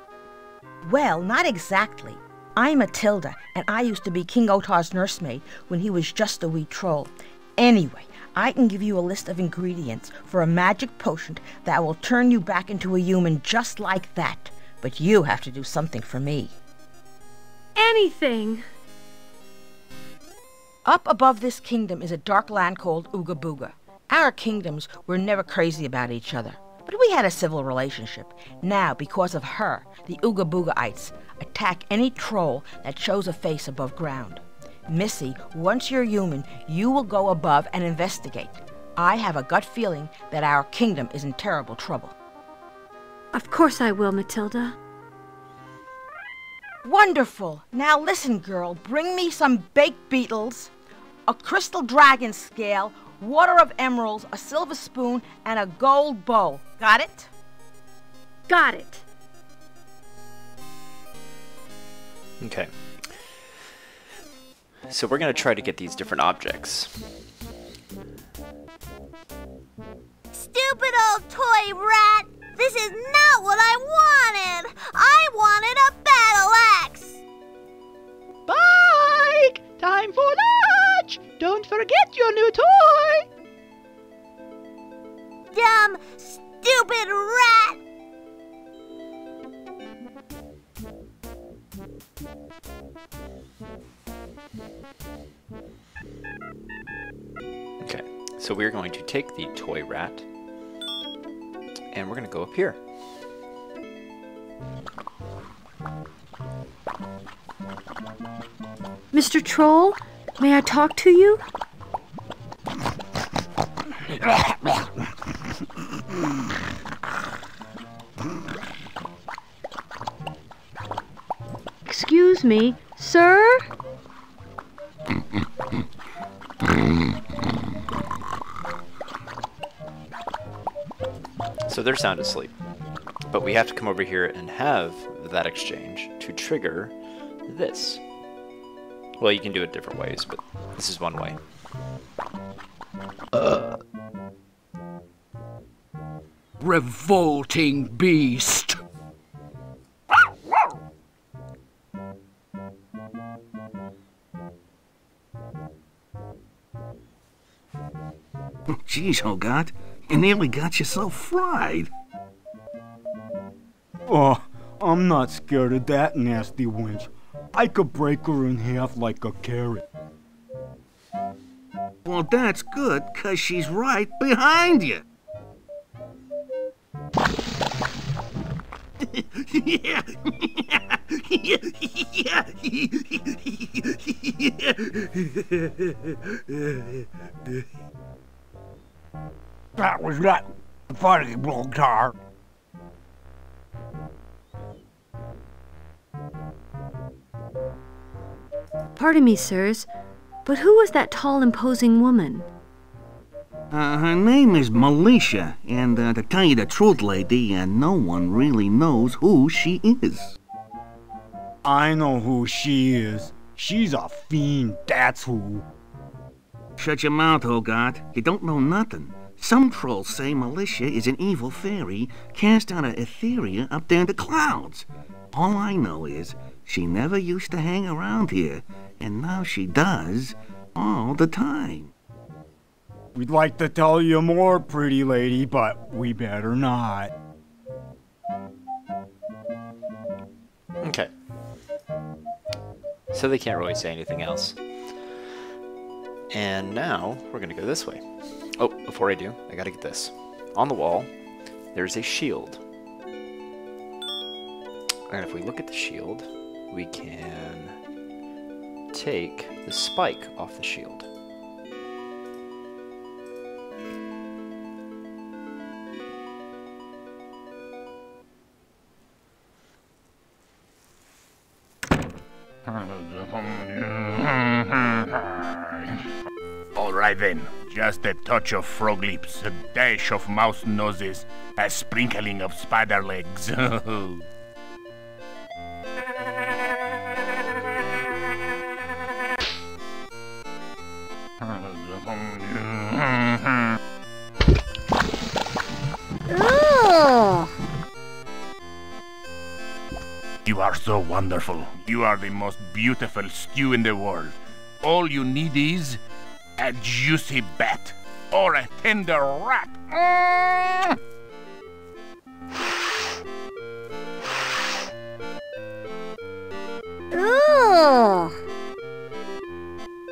Well, not exactly. I'm Matilda, and I used to be King Otar's nursemaid when he was just a wee troll. Anyway, I can give you a list of ingredients for a magic potion that will turn you back into a human just like that. But you have to do something for me. Anything. Up above this kingdom is a dark land called Ooga Booga. Our kingdoms were never crazy about each other, but we had a civil relationship. Now, because of her, the Ooga Boogaites attack any troll that shows a face above ground. Missy, once you're human, you will go above and investigate. I have a gut feeling that our kingdom is in terrible trouble. Of course I will, Matilda. Wonderful. Now listen, girl. Bring me some baked beetles, a crystal dragon scale, water of emeralds, a silver spoon, and a gold bowl. Got it? Got it. Okay. So we're going to try to get these different objects. Stupid old toy rat! This is not what I wanted! I wanted a battle axe! Bike! Time for lunch! Don't forget your new toy! Dumb, stupid rat! Okay. So we're going to take the toy rat and we're going to go up here. Mr. Troll, may I talk to you? Excuse me, sir? So they're sound asleep. But we have to come over here and have that exchange to trigger this. Well, you can do it different ways, but this is one way. Revolting beast! Oh, Jeez, Hogarth, you nearly got yourself fried. Oh, I'm not scared of that nasty wench. I could break her in half like a carrot. Well, that's good, 'cause she's right behind you. yeah. yeah. That was that funny tar. Pardon me, sirs, but who was that tall, imposing woman? Uh, her name is Malicia, and uh, to tell you the truth, lady, uh, no one really knows who she is. I know who she is. She's a fiend, that's who. Shut your mouth, Hogarth. You don't know nothing. Some trolls say Malicia is an evil fairy cast out of Etheria up there in the clouds. All I know is she never used to hang around here, and now she does all the time. We'd like to tell you more, pretty lady, but we better not. Okay. So they can't really say anything else. And now we're going to go this way. Oh, before I do, I got to get this. On the wall, there's a shield. And if we look at the shield, we can take the spike off the shield. All right then, just a touch of frog lips, a dash of mouse noses, a sprinkling of spider legs. so wonderful. You are the most beautiful stew in the world. All you need is a juicy bat or a tender rat. Mm. Ooh.